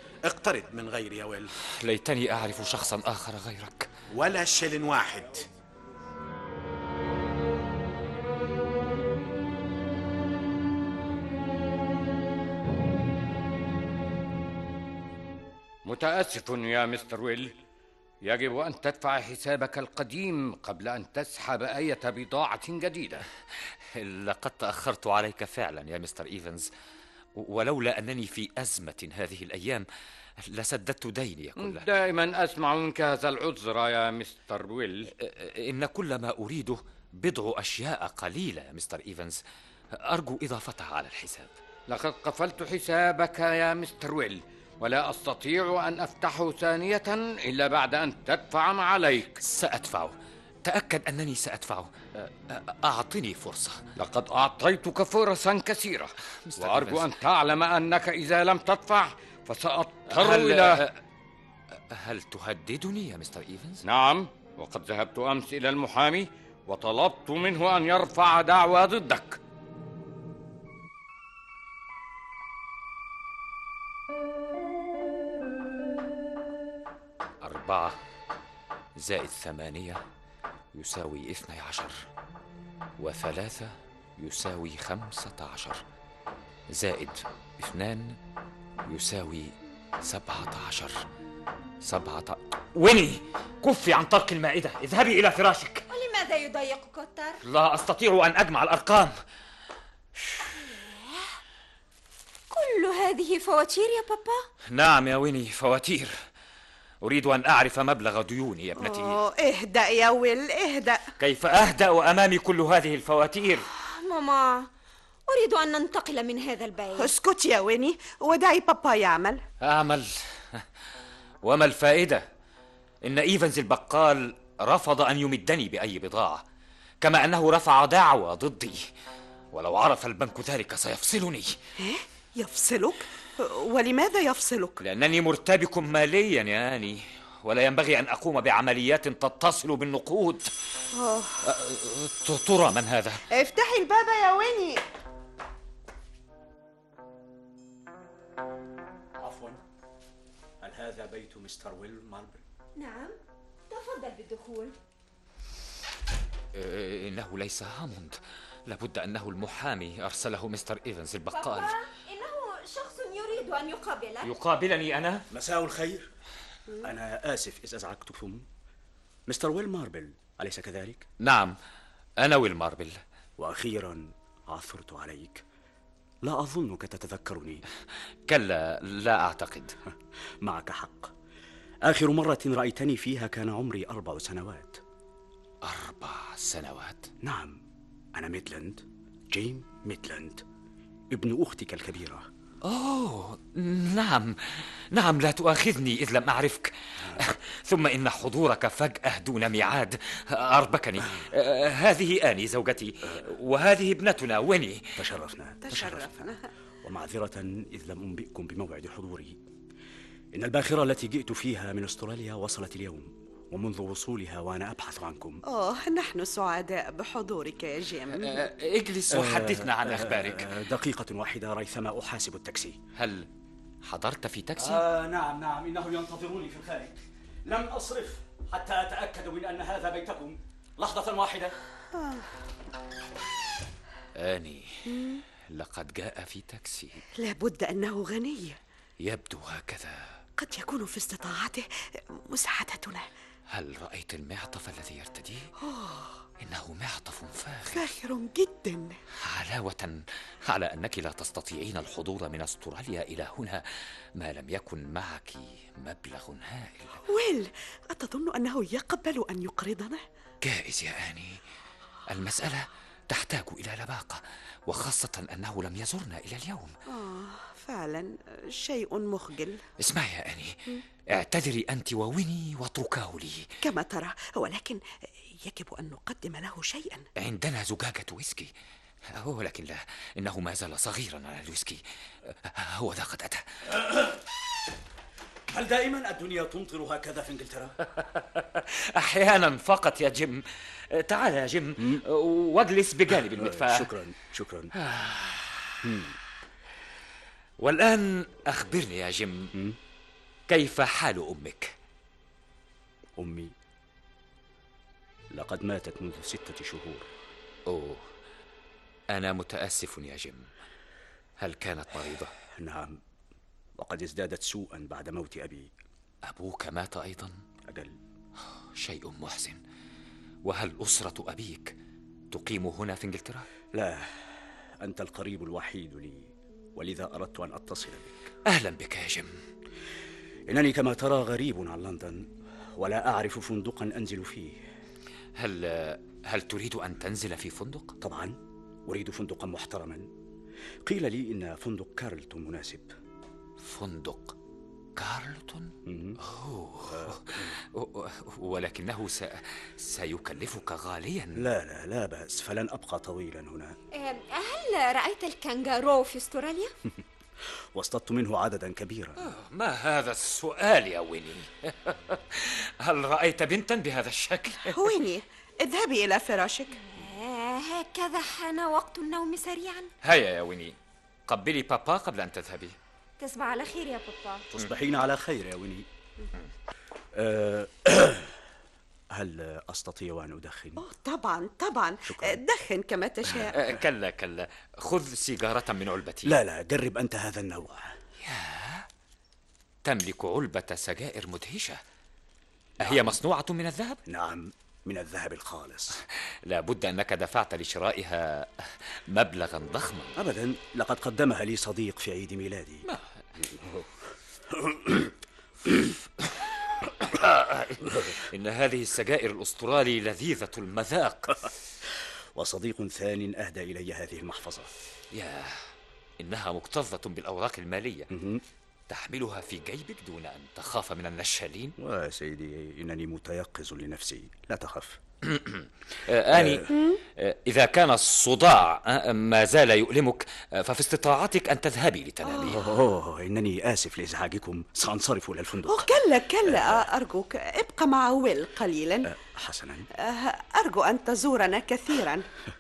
اقترض من غيري يا ويل. ليتني أعرف شخصا آخر غيرك. ولا شيلن واحد. متأسف يا مستر ويل. يجب أن تدفع حسابك القديم قبل أن تسحب أية بضاعة جديدة. لقد تأخرت عليك فعلا يا مستر إيفنز. ولولا أنني في أزمة هذه الأيام لسددت ديني كله دائما أسمع منك هذا العذر يا مستر ويل. إن كل ما أريده بضع أشياء قليلة يا مستر إيفنز. أرجو إضافتها على الحساب. لقد قفلت حسابك يا مستر ويل ولا أستطيع أن افتحه ثانية إلا بعد أن تدفع ما عليك. سأدفعه. تأكد أنني سأدفعه أعطني فرصة لقد أعطيتك فرصا مستر وأرجو إيفنز. أن تعلم أنك إذا لم تدفع فسأضطر هل إلى هل تهددني يا مستر إيفنز؟ نعم وقد ذهبت أمس إلى المحامي وطلبت منه أن يرفع دعوى ضدك أربعة زائد ثمانية يساوي اثني عشر وثلاثة يساوي خمسة عشر. زائد اثنان يساوي سبعة عشر. سبعة ويني؟ كفي عن طرق المائدة. اذهبي إلى فراشك. ولماذا يضايقك التر؟ لا أستطيع أن أجمع الأرقام. كل هذه فواتير يا بابا؟ نعم يا ويني فواتير. أريد أن أعرف مبلغ ديوني يا ابنتي. أوه اهدأ يا ويل اهدأ. كيف أهدأ أمامي كل هذه الفواتير؟ ماما أريد أن ننتقل من هذا البيت. اسكت يا ويني ودعي بابا يعمل. أعمل. وما الفائدة؟ إن إيفنز البقال رفض أن يمدني بأي بضاعة كما أنه رفع دعوى ضدي. ولو عرف البنك ذلك سيفصلني. إيه؟ يفصلك؟ ولماذا يفصلك؟ لأنني مرتبك ماليا يا آني ولا ينبغي أن أقوم بعمليات تتصل بالنقود. أوه. ترى من هذا؟ افتحي الباب يا ويني. عفوا. هل هذا بيت مستر ويل ماربل؟ نعم. تفضل بالدخول. إنه ليس هاموند. لابد أنه المحامي أرسله مستر إيفنز البقال. بابا شخص يريد أن يقابلك. يقابلني أنا؟ مساء الخير. أنا آسف إذا أزعجتكم مستر ويل ماربل أليس كذلك؟ نعم أنا ويل ماربل. وأخيرا عثرت عليك. لا أظنك تتذكرني. كلا لا أعتقد. معك حق. آخر مرة رأيتني فيها كان عمري أربع سنوات. أربع سنوات؟ نعم أنا ميدلاند جيم ميدلاند ابن أختك الكبيرة. أوه نعم نعم لا تؤاخذني إذ لم أعرفك. ثم إن حضورك فجأة دون ميعاد. أربكني. هذه آني زوجتي. وهذه ابنتنا ويني؟ تشرفنا تشرفنا. ومعذرة إذ لم أنبئكم بموعد حضوري. إن الباخرة التي جئت فيها من أستراليا وصلت اليوم. ومنذ وصولها وأنا أبحث عنكم. أوه نحن سعداء بحضورك يا جيم. آه، اجلس وحدثنا عن آه، أخبارك. دقيقة واحدة ريثما أحاسب التاكسي. هل حضرت في تاكسي؟ آه نعم نعم إنه ينتظروني في الخارج. لم أصرف حتى أتأكد من أن هذا بيتكم. لحظة واحدة. آني لقد جاء في تاكسي. لابد أنه غني. يبدو هكذا. قد يكون في استطاعته مساعدتنا. هل رأيت المعطف الذي يرتديه؟ إنه معطف فاخر. فاخر جدا. علاوة على أنك لا تستطيعين الحضور من أستراليا إلى هنا ما لم يكن معك مبلغ هائل. ويل أتظن أنه يقبل أن يقرضنا؟ جائز يا آني. المسألة تحتاج إلى لباقة وخاصة أنه لم يزرنا إلى اليوم. آه فعلا شيء مخجل. اسمعي يا آني. اعتذري أنت وويني واتركاه لي. كما ترى ولكن يجب أن نقدم له شيئا. عندنا زجاجة ويسكي. ولكن لا إنه ما زال صغيرا على الويسكي. هو ذا قد أتى. هل دائما الدنيا تمطر هكذا في إنجلترا؟ أحيانا فقط يا جيم. تعال يا جيم واجلس بجانب المدفأة شكرا شكرا. والآن أخبرني يا جيم. كيف حال أمك؟ أمي لقد ماتت منذ ستة شهور أوه أنا متأسف يا جيم هل كانت مريضة؟ نعم وقد ازدادت سوءا بعد موت أبي أبوك مات أيضا؟ أجل شيء محزن وهل أسرة أبيك تقيم هنا في إنجلترا؟ لا أنت القريب الوحيد لي ولذا أردت أن أتصل بك أهلا بك يا جيم إنني كما ترى غريب عن لندن ولا أعرف فندقا أنزل فيه هل هل تريد أن تنزل في فندق؟ طبعا أريد فندقا محترما قيل لي إن فندق كارلتون مناسب فندق كارلتون؟ أوه. ولكنه س... سيكلفك غاليا لا لا لا بأس فلن أبقى طويلا هنا هل رأيت الكنغارو في أستراليا؟ واصطدت منه عددا كبيرا. ما هذا السؤال يا ويني؟ هل رأيت بنتا بهذا الشكل؟ ويني؟ اذهبي إلى فراشك. آه، هكذا حان وقت النوم سريعا. هيا يا ويني. قبلي بابا قبل أن تذهبي. تصبح على خير يا بابا. تصبحين على خير يا ويني. أه هل أستطيع أن أدخن؟ أوه طبعا طبعا. شكراً. دخن كما تشاء. أه، كلا كلا. خذ سيجارة من علبتي. لا لا جرب أنت هذا النوع. تملك علبة سجائر مدهشة. أهي مصنوعة من الذهب؟ نعم من الذهب الخالص. لا بد أنك دفعت لشرائها مبلغا ضخما. أبدا لقد قدمها لي صديق في عيد ميلادي. إن هذه السجائر الأسطرالي لذيذة المذاق. وصديق ثان أهدى إلي هذه المحفظة. يا إنها مكتظة بالأوراق المالية. تحملها في جيبك دون أن تخاف من النشالين؟ وسيدي إنني متيقظ لنفسي. لا تخف. آني آه، إذا كان الصداع آه، ما زال يؤلمك آه، ففي استطاعتك أن تذهبي لتنامي. أوه إنني آسف لإزعاجكم. سأنصرف إلى أوه الفندق كلا كلا أرجوك. ابقى مع ويل قليلا. حسنا. آه، أرجو أن تزورنا كثيرا.